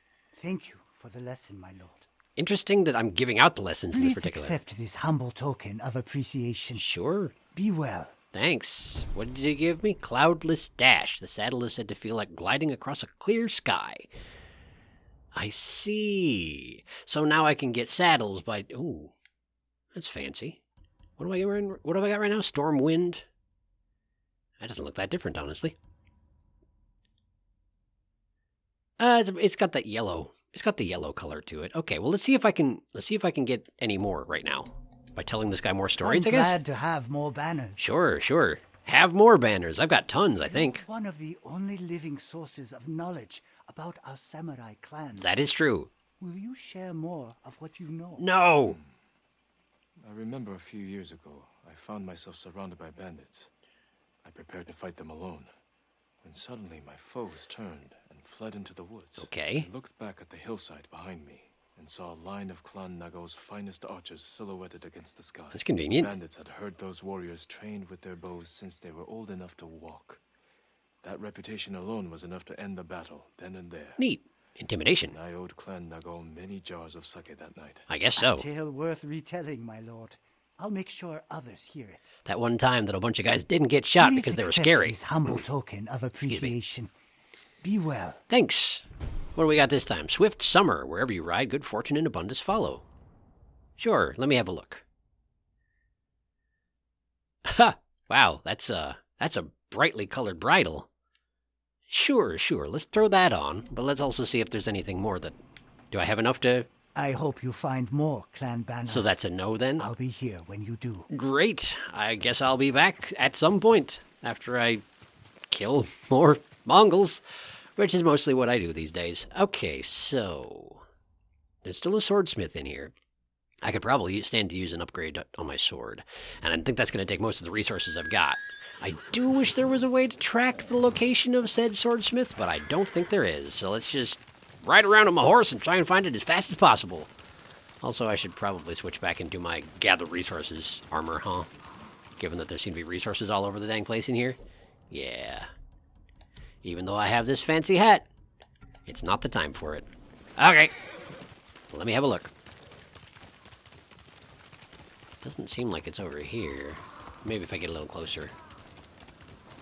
Thank you for the lesson, my lord. Interesting that I'm giving out the lessons in this Please particular. accept this humble token of appreciation. Sure. Be well. Thanks. What did you give me? Cloudless Dash. The saddle is said to feel like gliding across a clear sky. I see. So now I can get saddles by. Ooh, that's fancy. What do I right- What have I got right now? Storm Wind. That doesn't look that different, honestly. Uh, it's, it's got that yellow. It's got the yellow color to it. Okay, well let's see if I can. Let's see if I can get any more right now by telling this guy more stories. I'm I guess. glad to have more banners. Sure, sure. Have more banners. I've got tons, I think. One of the only living sources of knowledge about our samurai clans. That is true. Will you share more of what you know? No! I remember a few years ago, I found myself surrounded by bandits. I prepared to fight them alone. When suddenly my foes turned and fled into the woods. Okay. I looked back at the hillside behind me and saw a line of Clan Nago's finest archers silhouetted against the sky. That's convenient. Bandits had heard those warriors trained with their bows since they were old enough to walk. That reputation alone was enough to end the battle, then and there. Neat. Intimidation. And I owed Clan Nago many jars of sake that night. I guess A so. tale worth retelling, my lord. I'll make sure others hear it. That one time that a bunch of guys didn't get shot Please because they were accept scary. This humble token of appreciation. Be well. Thanks. What do we got this time? Swift summer. Wherever you ride, good fortune and abundance follow. Sure, let me have a look. Ha! Wow, that's a that's a brightly colored bridle. Sure, sure. Let's throw that on, but let's also see if there's anything more that. Do I have enough to? I hope you find more clan banners. So that's a no then. I'll be here when you do. Great. I guess I'll be back at some point after I kill more Mongols, which is mostly what I do these days. Okay, so there's still a swordsmith in here. I could probably stand to use an upgrade on my sword, and I think that's going to take most of the resources I've got. I do wish there was a way to track the location of said swordsmith, but I don't think there is. So let's just ride around on my horse and try and find it as fast as possible. Also, I should probably switch back into my gather resources armor, huh? Given that there seem to be resources all over the dang place in here. Yeah. Even though I have this fancy hat, it's not the time for it. Okay. Let me have a look. Doesn't seem like it's over here. Maybe if I get a little closer.